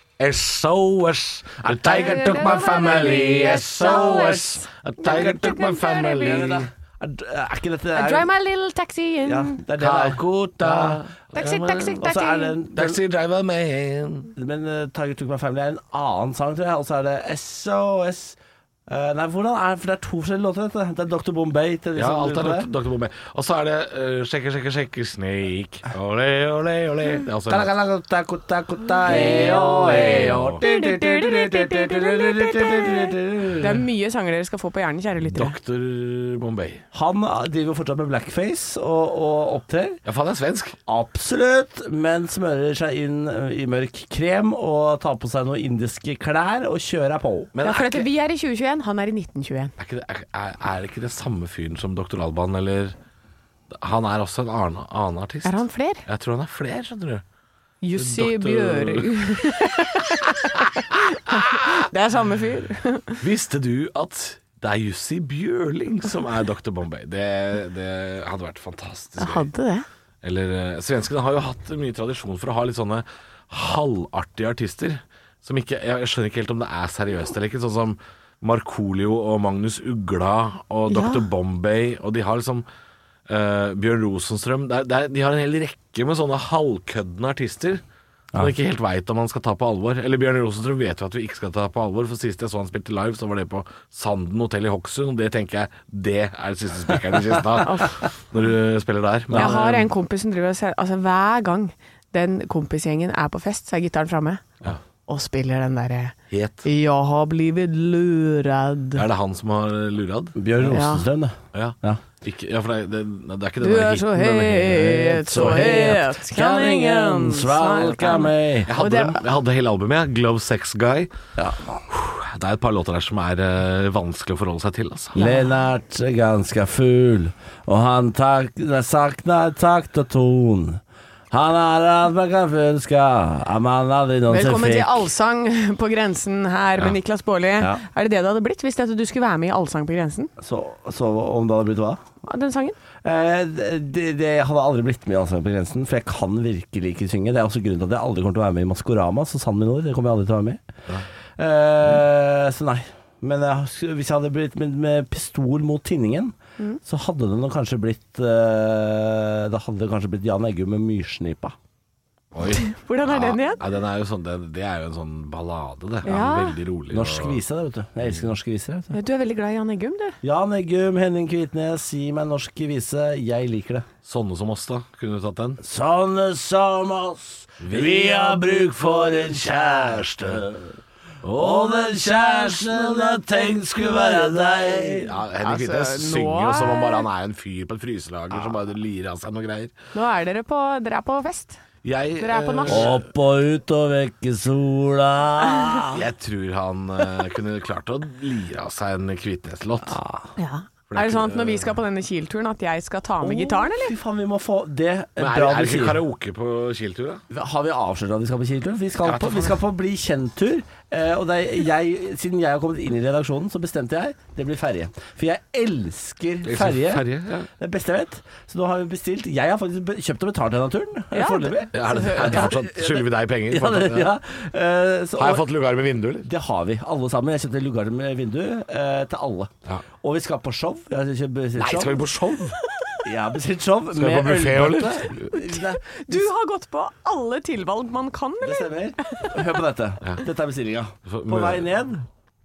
SOS, a tiger took my family. SOS, a tiger took my family. Er ikke dette I der? drive my little taxi in. Ja, det er det der. Calcutta. Taxi, taxi, Og så er det en, Taxi driver man. den, men eh, Tiger Took My Family er en annen sang, tror jeg. Og så er det SOS Eh, Nei, hvordan er For det er to forskjellige låter, dette. Det er Dr. Bombay til de Ja, som alt er lurer på Dr. Dr. Bombay. Og så er det eh, sjekke, sjekke, sjekke, snake. Ole, ole, ole. Det er altså også en låt. Det er mye sanger dere skal få på hjernen, kjære lyttere. Dr. Bombay. Han driver fortsatt med blackface og, og opptrer. Ja, faen, det er svensk. Absolutt, men smører seg inn i mørk krem og tar på seg noen indiske klær og kjører på. Men Ja, er for ikke, dette, vi er i 2021, han er i 1921. er, ikke det, er, er, er ikke det samme fyren som Dr. Alban, eller Han er også en annen, annen artist. Er han fler? Jeg tror han er flere, skjønner du. Jussi Doktor- Bjørøy. Det er samme fyr. Visste du at det er Jussi Bjørling som er Dr. Bombay? Det, det hadde vært fantastisk. Jeg gøy. hadde det. Eller, eh, svenskene har jo hatt mye tradisjon for å ha litt sånne halvartige artister. Som ikke, jeg, jeg skjønner ikke helt om det er seriøst eller ikke. Sånn som Markolio og Magnus Ugla og Ja. Dr. Bombay. Og de har liksom eh, Bjørn Rosenstrøm. Det er, det er, de har en hel rekke med sånne halvkøddende artister. Som man ikke helt veit om man skal ta på alvor. Eller Bjørn Rosenstrøm vet jo at vi ikke skal ta på alvor, for sist jeg så han spilte live, så var det på Sanden hotell i Hokksund, og det tenker jeg det er det siste spikeren i kista når du spiller der. Men, Jeg har eh, en kompis som driver og ser Altså hver gang den kompisgjengen er på fest, så er gitaren framme. Ja. Og spiller den derre Het. 'Jeg har blivet lurad'. Er det han som har lurad? Bjørn Ja. Rosenstrøm, det. Ja. Ja. Ikke, ja, for det, er- det, nei, det er ikke Du den der er så hiten, den er- het, så het, kan ingen svelge meg. Jeg Og hadde, det- dem, jeg hadde hele albumet, jeg. Glove Sex Guy. Det er et par låter der som er eh, vanskelig å forholde seg til, altså. Lennart er ganske full, og han tak savner takt og ton. Han er alt man kan ønske at man aldri noensinne Velkommen til fikk. Allsang på grensen her med Niklas Baarli. Ja. Er det det det hadde blitt hvis det at du skulle være med i Allsang på grensen? Så, så om det hadde blitt hva? av Den sangen? Eh, det, det hadde aldri blitt med i Allsang på grensen, for jeg kan virkelig ikke synge. Det er også grunnen til at jeg aldri kommer til å være med i Maskorama, så sann min ord. Det kommer jeg aldri til å være med i. Eh, så nei. Men jeg, sk- hvis jeg hadde blitt med, med pistol mot tinningen, så hadde det nok kanskje blitt eh, Da hadde det kanskje blitt Jan Eggum med myrsnipa. Oi. Hvordan er den Ja, igjen? ja, den er jo sånn, det, det er jo en sånn ballade, det. Ja. Veldig rolig. Norsk og- vise, det, vet du. Jeg elsker norske viser. Vet du. Du er veldig glad i Jan Eggum, du. Jan Eggum, Henning Kvitnes, gi meg norsk vise. Jeg liker det. Sånne som oss, da. Kunne du tatt den? Sånne som oss, vi har bruk for en kjæreste. Og den kjæresten jeg tenkte skulle være deg. Ja, Henrik Altså, Kvitnes nå synger jo som om er- bare han er en fyr på et fryselager som bare lirer av seg noe greier. Nå er dere på, dere er på fest. Jeg, Dere er på eh, nach. Opp og ut og vekke sola. Jeg tror han eh, kunne klart å lire av seg en Kvitnes-låt. For det Er det sånn kunne- at når vi skal på denne Kiel-turen at jeg skal ta med gitaren, eller? Fy faen, vi må få det Men bra er, er du det ikke sier. karaoke på Kiel-tur, da? Har vi avslørt at vi skal på Kieltur? Vi skal Jeg vet på, da vi skal på Bli kjent-tur. eh, Og det er jeg, siden jeg har kommet inn i redaksjonen, så bestemte jeg det blir ferje. For jeg elsker ferje. ja. Det er beste jeg vet. Så nå har vi bestilt. Jeg har faktisk be- kjøpt og betalt denne turen. eh, Ja, Foreløpig. Er det, er det fortsatt, skylder vi deg penger? Ja, det, fortsatt? ja. Eh, så, Har jeg og, fått lugar med vindu, eller? det har vi, alle sammen. Jeg kjøpte lugar med vindu eh, til alle. Ja. Og vi skal på show. Jeg har kjøpt- bestilt show. på show? Jeg har bestilt show Skal vi på buffé, eller? eller? Du har gått på alle tilvalg man kan, Det eller? stemmer. Hør på dette. Dette er bestillinga. For- På vei ned